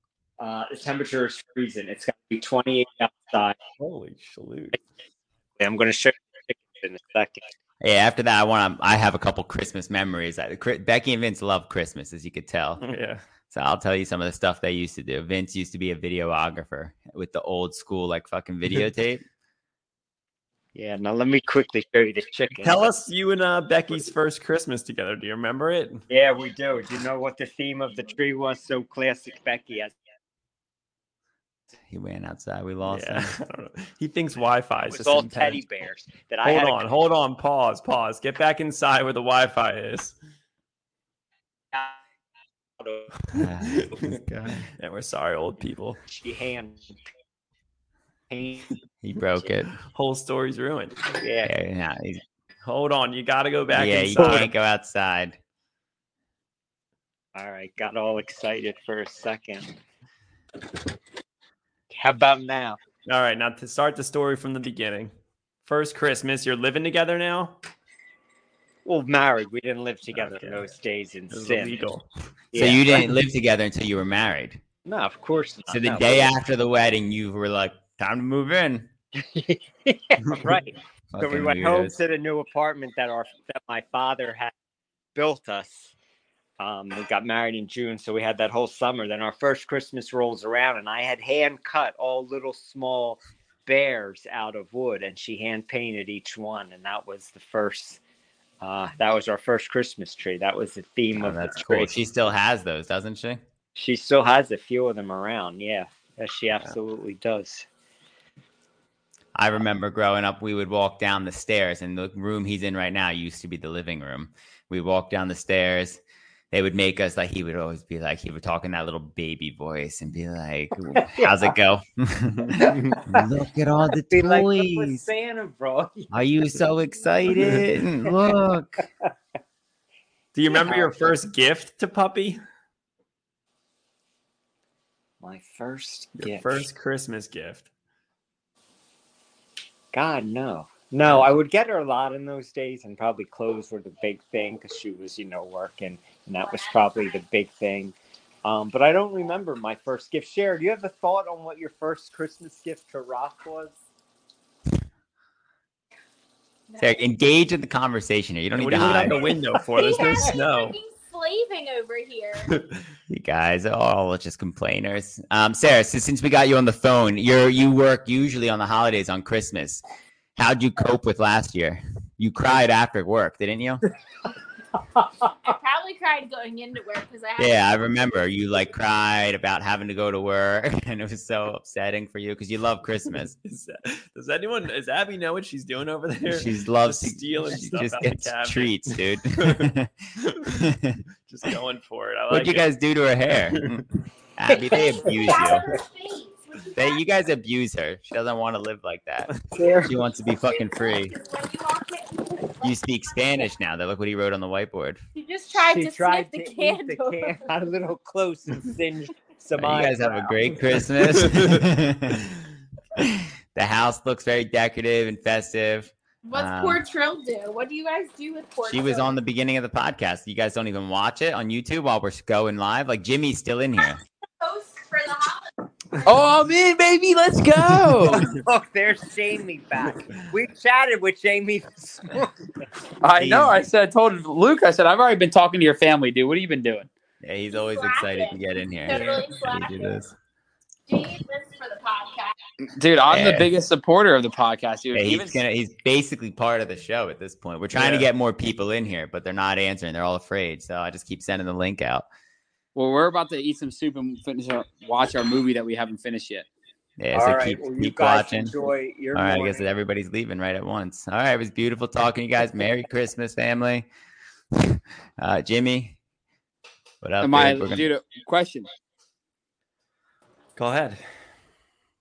uh, the temperature is freezing it's going to be 28 outside Holy salute. i'm going to show you the pictures in a second Yeah, after that, I want to. I have a couple Christmas memories. I, Cri- Becky and Vince love Christmas, as you could tell. Yeah. So I'll tell you some of the stuff they used to do. Vince used to be a videographer with the old school, like fucking videotape. yeah now let me quickly show you the chicken Tell us you and uh, Becky's first Christmas together. Do you remember it? yeah we do do you know what the theme of the tree was so classic becky has he ran outside. We lost Yeah. him. I don't know. He thinks Wi Fi it is was just all intense. teddy bears that i Hold had a on, hold on. Pause, pause. Get back inside where the Wi Fi is. couple of- Ah, this guy. And we're sorry, old people. she hand hand- He broke it. Whole story's ruined. yeah Yeah, yeah, he's- Hold on. You got to go back yeah, you inside. can't go outside. All right, got all excited for a second. How about now? All right, now to start the story from the beginning. First Christmas, you're living together now. Well, married. We didn't live together Okay. in those days in This is sin. illegal. So Yeah. you didn't live together until you were married. No, of course not. So the no. day after the wedding, you were like, "Time to move in." right. So we Fucking went home weirdos. to the new apartment that our that my father had built us. Um, we got married in June, so we had that whole summer. Then our first Christmas rolls around, and I had hand cut all little small bears out of wood, and she hand painted each one, and that was the first. Uh, that was our first Christmas tree. That was the theme Oh, of that's the cool. tree. She still has those, doesn't she? She still has a few of them around. Yeah, yes, she absolutely does. I remember growing up, we would walk down the stairs, and the room he's in right now used to be the living room. We walk down the stairs. They would make us like he would always be like he would talk in that little baby voice and be like, "How's it go? Look at all the Be like, "Look what toys. Santa brought. Are you so excited? Look." Do you remember your first gift to puppy? My first Your gift. first Christmas gift. God, no. No, I would get her a lot in those days, and probably clothes were the big thing because she was, you know, working, and that was probably the big thing. Um, but I don't remember my first gift. Share, do you have a thought on what your first Christmas gift to Rock was? Sarah, engage in the conversation here. You don't What need are to you looking out hide. the window for? There's no He has snow. slaving over here. You guys are all just complainers. Um, Sarah, si- since we got you on the phone, you're you work usually on the holidays on Christmas. How'd you cope with last year? You cried after work, didn't you? I probably cried going into work because I had Yeah, I remember you like cried about having to go to work, and it was so upsetting for you because you love Christmas. Is that, does anyone? Does Abby know what she's doing over there? She loves to Just stealing she stuff just out the gets cabinet. treats, dude. What'd Just going for it. I like you it. guys do to her hair? Mm. Abby, they abuse you. They, you guys abuse her. She doesn't want to live like that. Sarah, She wants to be fucking free. You speak Spanish now. Though. Look what he wrote on the whiteboard. You just tried she to tried to sniff the eat the candle. can a little close and singed some you guys have a eyebrow. great Christmas. the house looks very decorative and festive. What's Um, poor Trill do? What do you guys do with poor She was Trill? on the beginning of the podcast. You guys don't even watch it on YouTube while we're going live. Like Jimmy's still in here. post for the holiday. Oh, I'm in, baby. Let's go. Look, there's Jamie back. We chatted with Jamie this morning. I know. I said, I told Luke, I said, I've already been talking to your family, dude. What have you been doing? yeah, he's always excited to get in here. Totally How do you slacking. do this? Genius for the podcast. Dude, I'm Yeah. the biggest supporter of the podcast, dude. Yeah, he's Even gonna. He's basically part of the show at this point. We're trying to Yeah. get more people in here, but they're not answering. They're all afraid. So I just keep sending the link out. well, we're about to eat some soup and finish our, watch our movie that we haven't finished yet. Yeah. All so right, keep, well, you keep guys watching. enjoy your All right, I morning. guess that everybody's leaving right at once. All right, it was beautiful talking to you guys. Merry Christmas, family. Uh, Jimmy, what up? Am I, dude? We're gonna- dude? uh, Question. Go ahead.